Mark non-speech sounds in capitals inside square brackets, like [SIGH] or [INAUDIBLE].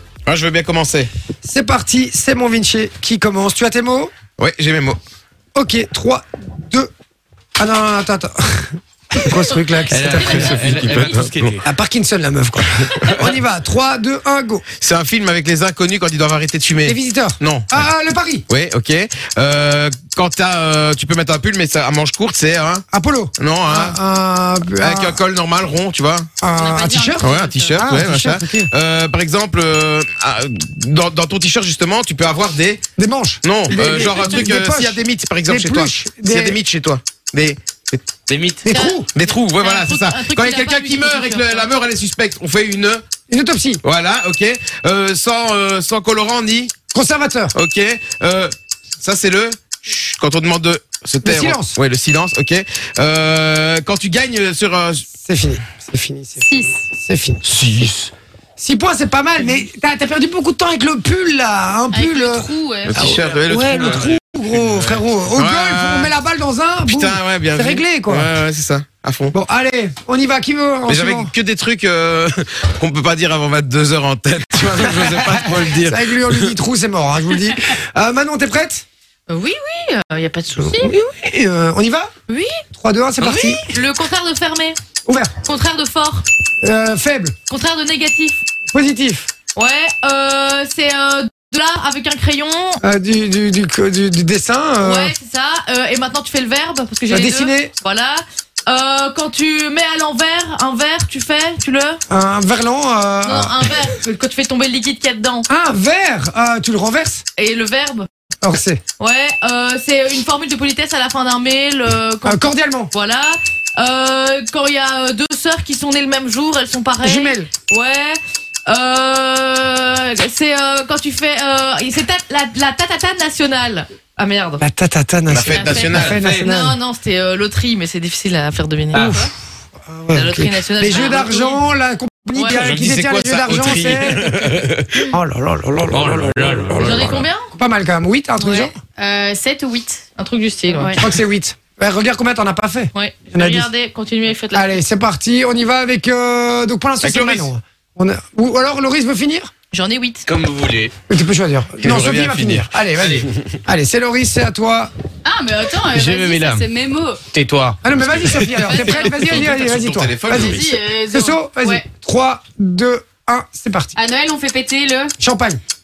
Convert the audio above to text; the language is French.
Moi, Ah, je veux bien commencer. C'est parti, c'est mon Vinci qui commence. Tu as tes mots Oui, j'ai mes mots. Ok, 3, 2. Ah non, non, non, attends, attends. [LAUGHS] C'est quoi ce truc là Qu'est-ce que t'as fait Ah, Parkinson, la [LAUGHS] meuf, quoi. On y va, 3, 2, 1, go. C'est un film avec les inconnus quand ils doivent arrêter de Les fumer. visiteurs. Eh. Non. Ah, ah, le Paris. Oui, ok. Euh, quand t'as, euh, tu peux mettre un pull, mais ça, à manche courte, c'est un. Apollo. Ah, Non, un. Un, Ah. Avec un col normal rond, tu un- vois. On n'a ah, un pas dit un t-shirt. truc. Ouais, un t-shirt, Ah, un ouais, t-shirt, machin. ok. Euh, par exemple, euh, ah, dans, dans ton t-shirt justement, tu peux avoir des Des manches. non, euh, des- genre un des- truc. des euh, poches. S'il y a des mythes, par exemple, Des chez toi. pluches. S'il y a Des- des mythes chez toi, des Des mythes. Des trous. des trous, ouais, voilà, un c'est truc- ça. un truc Quand il y a qu'il a quelqu'un pas qui vu, meurt c'est et que sûr. le- hein. la meurt elle est suspecte, on fait une Une autopsie. voilà, ok, euh, sans euh, sans colorant ni Conservateur. ok. Euh, ça c'est le chut, quand on demande de se taire. silence. Ouais, le silence, ok. Euh, quand tu gagnes sur euh, C'est fini. C'est fini. C'est fini. Six. C'est fini. 6. 6 points, c'est pas mal, mais t'as t'as perdu beaucoup de temps avec le pull là. Un Avec pull. le euh, trou, ouais. le t-shirt, ouais, le ouais, trou, le ouais. trou, gros, frérot. Au Ouais. golf, on met la balle dans un. boum. Putain, ouais, bien C'est vu. réglé, quoi. Ouais, ouais, c'est ça, à fond. Bon, allez, on y va. Qui veut en Mais j'avais suivant que des trucs euh, [LAUGHS] qu'on peut pas dire avant 22 heures en tête. Tu vois, donc je sais pas trop le dire. C'est avec lui, on lui dit trou, c'est mort, hein, je vous [LAUGHS] le dis. Euh, Manon, t'es prête Euh, Oui, oui, il n'y a pas de souci. Et, euh, On y va Oui. 3, 2, 1, c'est parti. Le contraire de fermé, Ouvert. contraire de fort, Euh, faible. contraire de négatif. Positif. Ouais, euh, c'est euh, de là avec un crayon. Euh, du, du, du, du- du dessin. euh, Ouais, c'est ça. Euh, et maintenant tu fais le verbe parce que j'ai euh, les deux. dessiner. Voilà. Euh, quand tu mets à l'envers un verre, tu fais, tu le. Un verlan. euh, Non, un verre. Quand tu fais tomber le liquide qu'il y a dedans. un verre. euh, tu le renverses Et le verbe. Or, c'est. Ouais, euh, c'est une formule de politesse à la fin d'un mail. euh, quand- euh, cordialement. Voilà. Euh, quand il y a euh, deux sœurs qui sont nées le même jour, elles sont pareilles. Jumelle. Ouais. Euh, c'est euh, quand tu fais. Euh, c'est ta- la, la tatata nationale. Ah merde. La tatata La nationale. fête la nationale. fête nationale. Non, non, c'était euh, loterie, mais c'est difficile à faire deviner. Ouf. Ah ouais, La ok. loterie nationale. Les c'est jeux un d'argent, la compagnie Ouais. qui- Je me qui dis, c'est détient quoi les jeux ça, d'argent, loterie [LAUGHS] c'est. Oh là là là là là là là là là loterie. là J'en ai là. combien Pas mal quand même. 8, un truc du genre Euh, 7 ou 8. Un truc du style, ouais. Je crois que c'est 8. regarde combien t'en as pas fait. Ouais. Ah, Il y en a dix. Regardez, continuez, faites la. Allez, c'est parti. On y va avec. euh, donc pour l'instant, Avec c'est Loris. Manon. On a- Ou alors, Loris veut finir J'en ai 8. Comme vous voulez. Tu peux choisir. non, j'aimerais Sophie bien va finir. finir. Allez, vas-y. Allez, c'est Loris, c'est à toi. Ah, mais attends, euh, J'ai vas-y, mes ça, lames. c'est mes mots. Tais-toi. Ah non, mais vas-y, Sophie, alors. T'es prête Vas-y, vas-y, vas-y, vas-y, Sur ton toi. téléphone, Vas-y. Loris. Vas-y, euh, zéro. Soso, vas-y. Ouais. 3, 2, 1, c'est parti. À Noël, on fait péter le, Champagne.